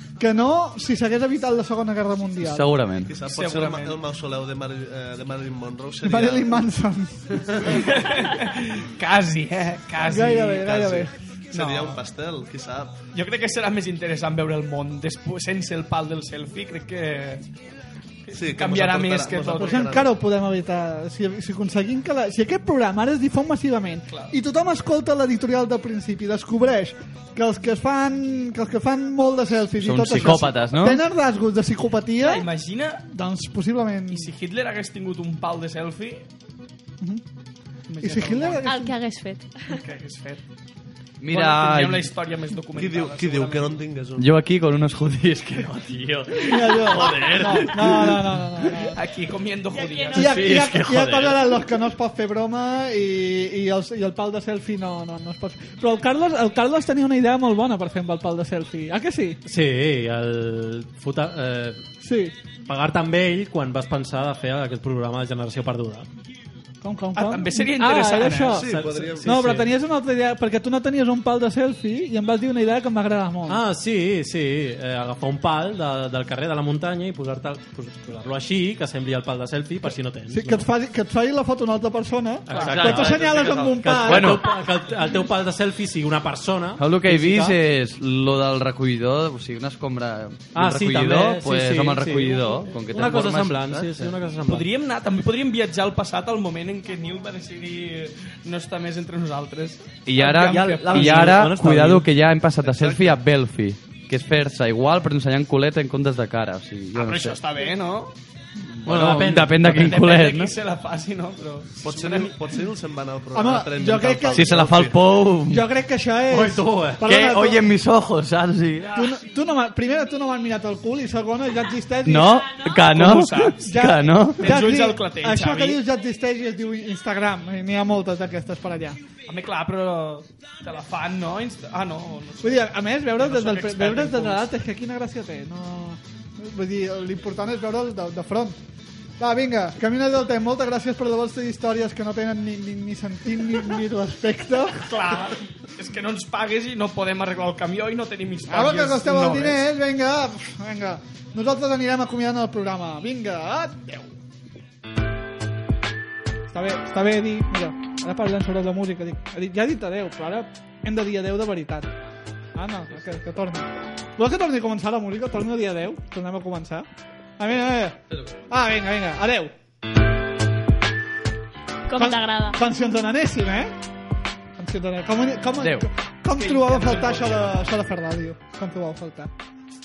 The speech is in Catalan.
que no si s'hagués evitat la Segona Guerra Mundial. Segurament. Quizá pot ser el, ma- el mausoleu de, Mar eh, de Marilyn Monroe seria... Marilyn Manson. Quasi, eh? Quasi. Gairebé, quasi. gairebé. Seria No. un pastel, qui sap. Jo crec que serà més interessant veure el món després, sense el pal del selfie. Crec que Sí, que canviarà mos aportarà- més que mos tot. Potser Doncs encara ho podem evitar. Si, si aconseguim que la, si aquest programa ara es difon massivament i tothom escolta l'editorial del principi i descobreix que els que es fan, que els que fan molt de selfies Són i tot psicòpates, això, no? tenen rasgos de psicopatia, Ah, imagina doncs possiblement... i si Hitler hagués tingut un pal de selfie, Mhm. I si Hitler... El que hagués fet. què hagués fet? Mira, bueno, tindríem la ai. història més Qui documentada. diu, qui diu que no en tingués un? Jo aquí con unos judíos que no, tío. Mira jo. Joder. No, no, no, no, no, no. Aquí comiendo judías. Hi ha, hi ha, és que hi ha joder. coses en les que no es pot fer broma i, i, el, i el pal de selfie no, no, no es pot... Però el Carles, el Carles tenia una idea molt bona per fer amb el pal de selfie. Ah, que sí? Sí, el futa, eh, Sí. pagar també ell quan vas pensar de fer aquest programa de Generació Perduda. Com, com, com? Ah, també seria interessant, Ah, era això. eh? Sí, podríem- No, sí, però sí. tenies una altra idea, perquè tu no tenies un pal de selfie i em vas dir una idea que em va agradar molt. Ah, sí, sí. Eh, agafar un pal de, del carrer de la muntanya i posar-te- pos- posar-lo posar així, que sembli el pal de selfie, per si no tens. sí, que, et faci, que et faci la foto una altra persona, Exacte. però tu assenyales amb un Que, pal. bueno. que el, el teu pal de selfie sigui una persona... Jo el que he vist física. és lo del recollidor, o sigui, una escombra... Ah, un sí, recollidor, també, sí, pues, sí, amb el sí. recollidor. Com que té Una cosa formes, semblant, saps? sí, sí, eh? una cosa semblant. Podríem anar, també podríem viatjar al passat al moment en què Nil va decidir no estar més entre nosaltres. I ara, Aviam què passa. i on ara està cuidado Bill? que ja hem passat de selfie a Belfi, que és fer-se igual però ensenyant culet en comptes de cara. O sigui, jo Ah, però no sé. això està bé, no? Bueno, depèn, depèn de quin Depèn de culet, qui no? se la faci, no? Però... Potser, Nil- potser Nil se'n va anar al Home, programa per jo inventar crec el que... pal. Si se la fa el pou... Jo crec que això és... Oi, tu, eh? Perdona, Que tu- oyen mis ojos, saps? Sí. Tu no, tu no m'ha- primera, tu no m'has mirat el cul i segona, ja existeix... i- No, que no, ho saps? que no. Tens ulls exi- al clatell, Això Xavi. que dius ja existeix i es diu Instagram. i N'hi ha moltes d'aquestes per allà. Home, clar, però te la fan, no? Insta... Ah, no. no sé. Vull dir, a més, veure's Jo no des del, sóc expert veure's en des de culs. dalt, és que quina gràcia té. No... Vull dir, l'important és veure'l de, de front. Va, vinga, camina del temps. Moltes gràcies per la vostra històries que no tenen ni, ni, ni sentit ni, ni respecte. Clar, és que no ens pagues i no podem arreglar el camió i no tenim eh? històries. Ara que costeu els noves. diners, vinga, pf, vinga. Nosaltres anirem acomiadant el programa. Vinga, adeu. Està bé, està bé dir, mira. ara parlant sobre la música, dic, ha dit- ja he dit adeu, però ara hem de dir adeu de veritat. Ah, no, que, que torni. Vols que torni a començar la música? Torno a dir adeu? Tornem a començar? Ah, vinga, vinga. Ah, vinga, vinga, adeu. Com Can- t'agrada. Cancions de nanéssim, eh? Cancions de nanéssim. Com, com, Adeu. com trobava a faltar això de, això de fer ràdio? Com trobava a faltar?